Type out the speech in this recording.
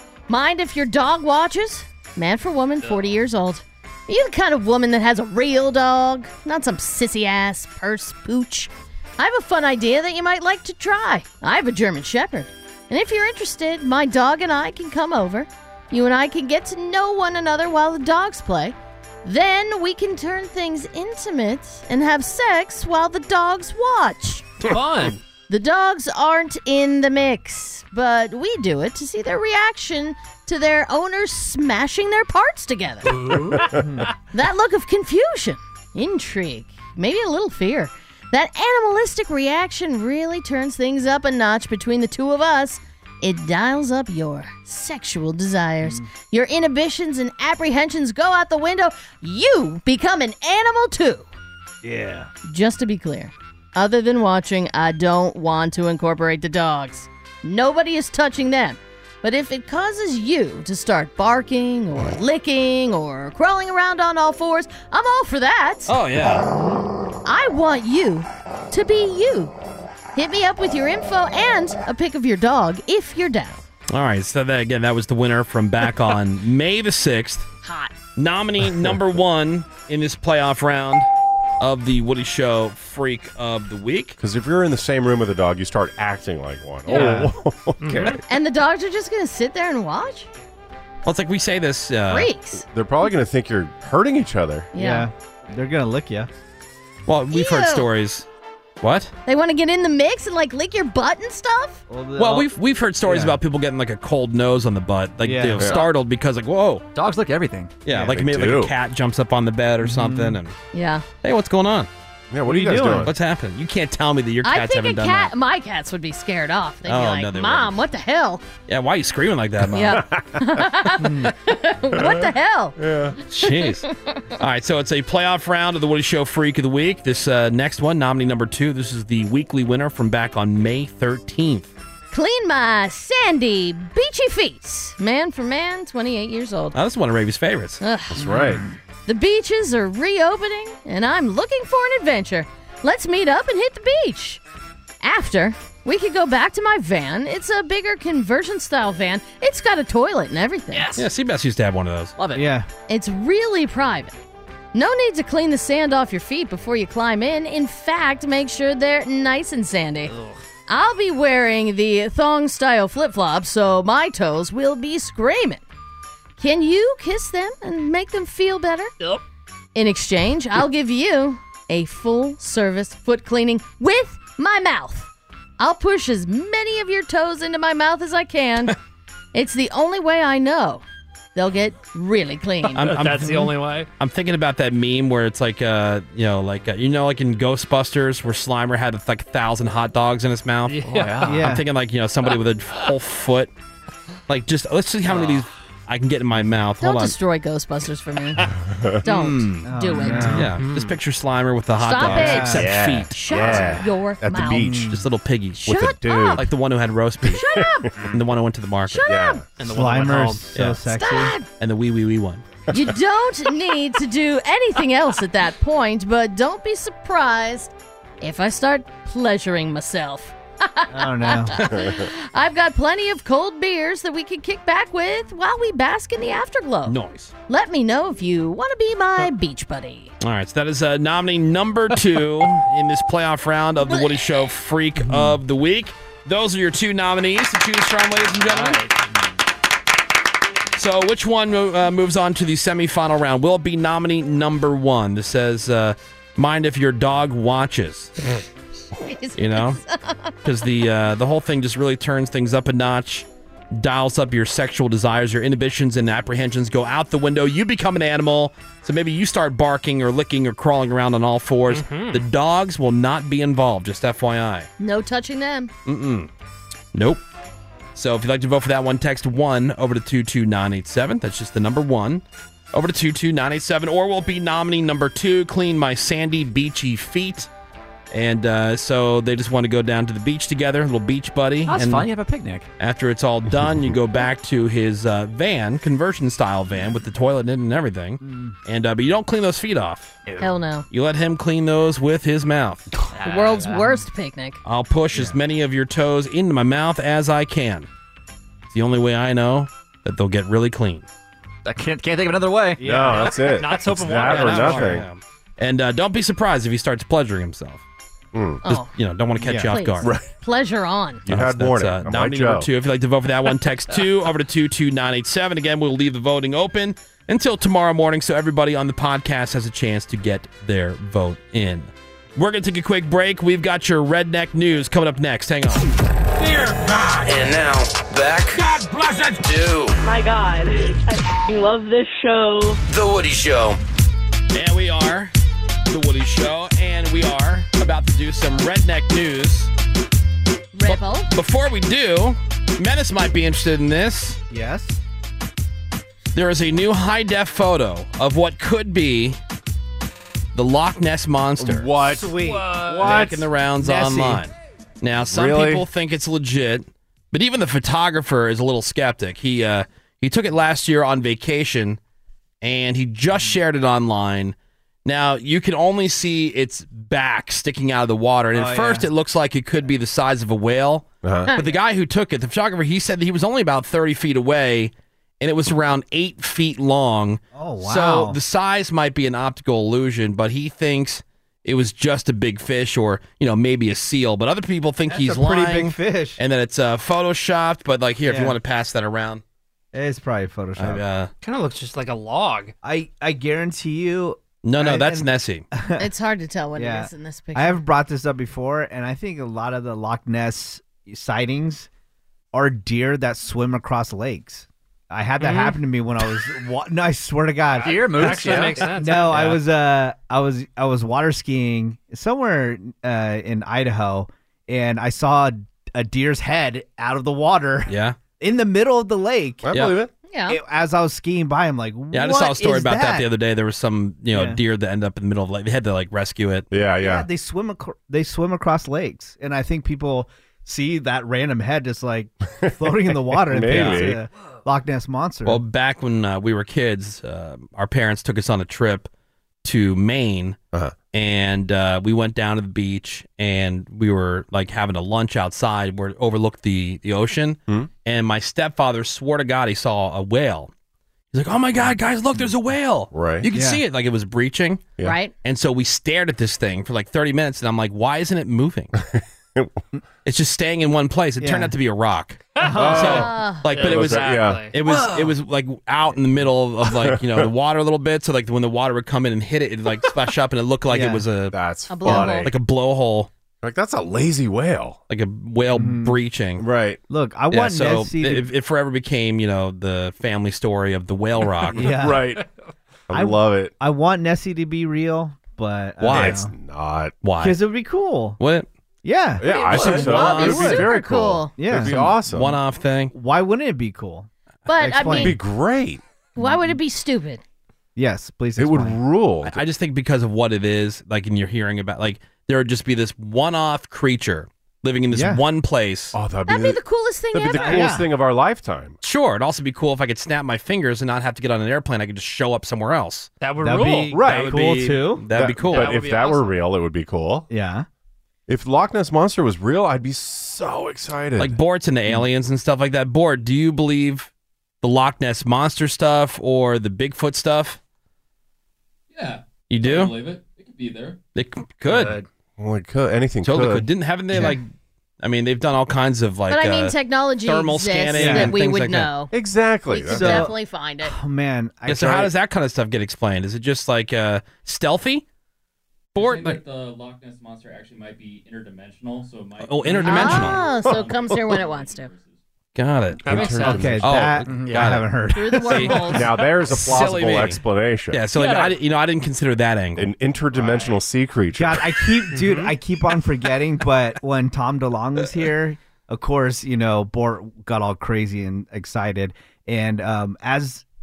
Mind if your dog watches? Man for woman, 40 years old. Are you the kind of woman that has a real dog? Not some sissy ass, purse, pooch. I have a fun idea that you might like to try. I have a German Shepherd. And if you're interested, my dog and I can come over. You and I can get to know one another while the dogs play. Then we can turn things intimate and have sex while the dogs watch. Fun. The dogs aren't in the mix, but we do it to see their reaction to their owners smashing their parts together. that look of confusion, intrigue, maybe a little fear. That animalistic reaction really turns things up a notch between the two of us. It dials up your sexual desires. Your inhibitions and apprehensions go out the window. You become an animal too. Yeah. Just to be clear, other than watching, I don't want to incorporate the dogs. Nobody is touching them. But if it causes you to start barking or licking or crawling around on all fours, I'm all for that. Oh, yeah. I want you to be you. Hit me up with your info and a pic of your dog if you're down. All right, so that again, that was the winner from back on May the sixth. Hot. Nominee number one in this playoff round of the Woody Show Freak of the Week. Because if you're in the same room with a dog, you start acting like one. Yeah. Oh, okay. And the dogs are just going to sit there and watch? Well, it's like we say this. Uh, Freaks. They're probably going to think you're hurting each other. Yeah. They're going to lick you. Well, we've heard Ew. stories. What? They want to get in the mix and like lick your butt and stuff? Well, we've we've heard stories Yeah. about people getting like a cold nose on the butt, like Yeah. they're Yeah. startled because like whoa, Dogs lick everything. yeah, Yeah, like they maybe like do. a cat jumps up on the bed or something, and Yeah. hey, what's going on? Yeah, what are you guys doing? What's happening? You can't tell me that your I cats think haven't a done cat, my cats would be scared off. They'd Oh, be no, like, they Mom, what the hell? that. Yeah, why are you screaming like that, mom? Yeah. what the hell? Yeah. Jeez. All right, so it's a playoff round of the Woody Show Freak of the Week. This uh, next one, nominee number two, this is the weekly winner from back on May 13th. Clean my sandy, beachy feet. Man for man, 28 years old. Now, this is one of Ravy's favorites. Ugh. That's right. The beaches are reopening, and I'm looking for an adventure. Let's meet up and hit the beach. After, we could go back to my van. It's a bigger conversion style van. It's got a toilet and everything. Yeah, Seabass used to have one of those. Love it. Yeah. It's really private. No need to clean the sand off your feet before you climb in. In fact, make sure they're nice and sandy. I'll be wearing the thong style flip flops, so my toes will be screaming. Can you kiss them and make them feel better? Yep. In exchange, I'll give you a full service foot cleaning with my mouth. I'll push as many of your toes into my mouth as I can. it's the only way I know they'll get really clean. That's the only way. I'm thinking about that meme where it's like, uh, you know, like uh, you know, like in Ghostbusters where Slimer had like a thousand hot dogs in his mouth. Yeah. Oh, yeah. Yeah. I'm thinking like you know somebody with a whole foot. Like just let's see how many of these I can get in my mouth. Don't Hold on. destroy Ghostbusters for me. Don't Hmm. Mm. do it. Yeah, just picture Slimer with the hot Stop dogs, it. except Oh, Hmm. Yeah. feet. Shut Yeah. your At the mouth. beach. just little piggy Shut with a dude, up. like the one who had roast beef. Shut up! And the one who went to the market. Shut Yeah. up. And the one who went Slimer's home. so sexy. Stop. And the wee wee wee one. You don't need to do anything else at that point, but don't be surprised if I start pleasuring myself. I don't know. I've got plenty of cold beers that we can kick back with while we bask in the afterglow. Nice. Let me know if you want to be my beach buddy. All right, so that is uh, nominee number two in this playoff round of the Woody Show Freak of the Week. Those are your two nominees to choose from, ladies and gentlemen. So, which one uh, moves on to the semifinal round? Will it be nominee number one. This says, uh, "Mind if your dog watches." you know, because the uh, the whole thing just really turns things up a notch, dials up your sexual desires, your inhibitions and apprehensions go out the window. You become an animal, so maybe you start barking or licking or crawling around on all 4s Mhm. The dogs will not be involved. Just FYI. No touching them. Mm-mm. Nope. So if you'd like to vote for that one, text one over to 22987. That's just the number one. Over to 22987, or we'll be nominee number two, Clean My Sandy Beachy Feet. And uh, so they just want to go down to the beach together, little beach buddy. That's and fun. You have a picnic. After it's all done, you go back to his uh, van, conversion style van with the toilet in it and everything. And uh, but you don't clean those feet off. Hell no. You let him clean those with his mouth. Ah, The world's worst picnic. I'll push as many of your toes into my mouth as I can. It's the only way I know that they'll get really clean. I can't, can't think of another way. No, that's it. Not soap It's and water. that Yeah, or that's nothing. water, yeah. And uh, don't be surprised if he starts pleasuring himself. Hmm. Just, Oh. You know, don't want to catch you off Please. guard. Pleasure on. No, that's- that's, uh, I'm nominee like number Joe. two. If you'd like to vote for that one, text two over to 22987. Again, we'll leave the voting open until tomorrow morning so everybody on the podcast has a chance to get their vote in. We're going to take a quick break. We've got your redneck news coming up next. Hang on. And now, back. God bless it! To My God, I f***ing love this show. The Woody Show. And we are The Woody Show, and we are about to do some redneck news. Rebel. Before we do, Menace might be interested in this. Yes. There is a new high def photo of what could be the Loch Ness monster. What? Sweet. What? Making the rounds Nessie. online. Now, some Really? people think it's legit, but even the photographer is a little skeptic. He uh, he took it last year on vacation, and he just shared it online. Now you can only see its back sticking out of the water, and at Oh, first it looks like it could be the size of a whale. Uh-huh. But the guy who took it, the photographer, he said that he was only about thirty feet away, and it was around eight feet long. Oh So wow. the size might be an optical illusion, but he thinks it was just a big fish or, you know, maybe a seal. But other people think That's he's a pretty lying. big fish. And then it's uh, photoshopped. But like here, if you Yeah. want to pass that around, it's probably Photoshop. I, uh, Kind of looks just like a log. I I guarantee you. no, no, I- that's and- Nessie. It's hard to tell what Yeah. it is in this picture. I have brought this up before, and I think a lot of the Loch Ness sightings are deer that swim across lakes. I had Mm-hmm. that Mhm. happen to me when I was. Wa- no, I swear to God, Deer moose, Actually yeah. makes sense. No, I Yeah. was. Uh, I was. I was water skiing somewhere uh, in Idaho, and I saw a, a deer's head out of the water. Yeah. In the middle of the lake. I Yeah. believe it. Yeah. as I was skiing by, I'm like, Yeah, I just saw a "What story is about that? that the other day. There was some, you know, Yeah. deer that ended up in the middle of like they had to like rescue it. yeah. they swim acro- they swim across lakes, and I think people see that random head just like floating in the water and think Maybe. it's a Loch Ness monster. Well, back when uh, we were kids, uh, our parents took us on a trip to Maine, and uh, we went down to the beach, and we were like having a lunch outside where it overlooked the the ocean. And my stepfather swore to God he saw a whale. He's like, "Oh my God, guys, look, there's a whale! Right, you can Yeah. see it. Like it was breaching, Yeah. Right. And so we stared at this thing for like 30 minutes, and I'm like, "Why isn't it moving? it's just staying in one place. It turned Yeah. out to be a rock." Oh. So, like, but it was Exactly. it was Whoa. it was like out in the middle of like you know the water a little bit. So like when the water would come in and hit it, it like splash up and it looked like it Yeah. was a that's A blowhole. funny. like a blowhole. Like that's a lazy whale, like a whale breaching. Right. Mm-hmm. Look, I yeah, want so Nessie to- it, it forever became you know the family story of the whale rock. Yeah. Right. I love it. I want Nessie to be real, but uh, I Why? don't It's know. not why? Because it would be cool. What? Yeah. Yeah, I think so. Well, It'd be super very cool. cool. Yeah. It'd be awesome. One-off thing. Why wouldn't it be cool? But, I mean- It'd be great. Why would it be stupid? Yes, please. It would rule. I, I just think because of what it is, like, and you're hearing about, like, there would just be this one-off creature living in this Yeah. one place. Oh, that'd That'd be the coolest thing that'd ever. be the coolest thing of our lifetime. Sure, it'd also be cool if I could snap my fingers and not have to get on an airplane. I could just show up somewhere else. That That'd be- That would be- That'd be cool. But if that were real, it would be cool. Yeah. If Loch Ness monster was real, I'd be so excited. Like Bort's into aliens and stuff like that. Bort, do you believe the Loch Ness monster stuff or the Bigfoot stuff? Yeah. You do? I believe it. It could be there. They c- could. Well, it could. Anything totally could. could. Didn't haven't they like? I mean, they've done all kinds of like. but I mean, uh, technology thermal exists scanning that and we things would like that. know. Exactly. We could So- definitely find it. Oh man. I yeah, so how tried- does that kind of stuff get explained? Is it just like uh, stealthy? Bort, Think like that the Loch Ness monster actually might be interdimensional, so it might. Oh, interdimensional. Ah, so it comes here when it wants to. got it. That makes sense. Okay, Oh, that- got yeah, I it. haven't heard. Through the See? wormholes. Now there's a Silly plausible me. explanation. Yeah, so like, Yeah. I, di- you know, I didn't consider that angle. Mm-hmm. An interdimensional sea creature. God, I keep, dude, I keep on forgetting. But when Tom DeLong was here, of course, you know, Bort got all crazy and excited. And um, as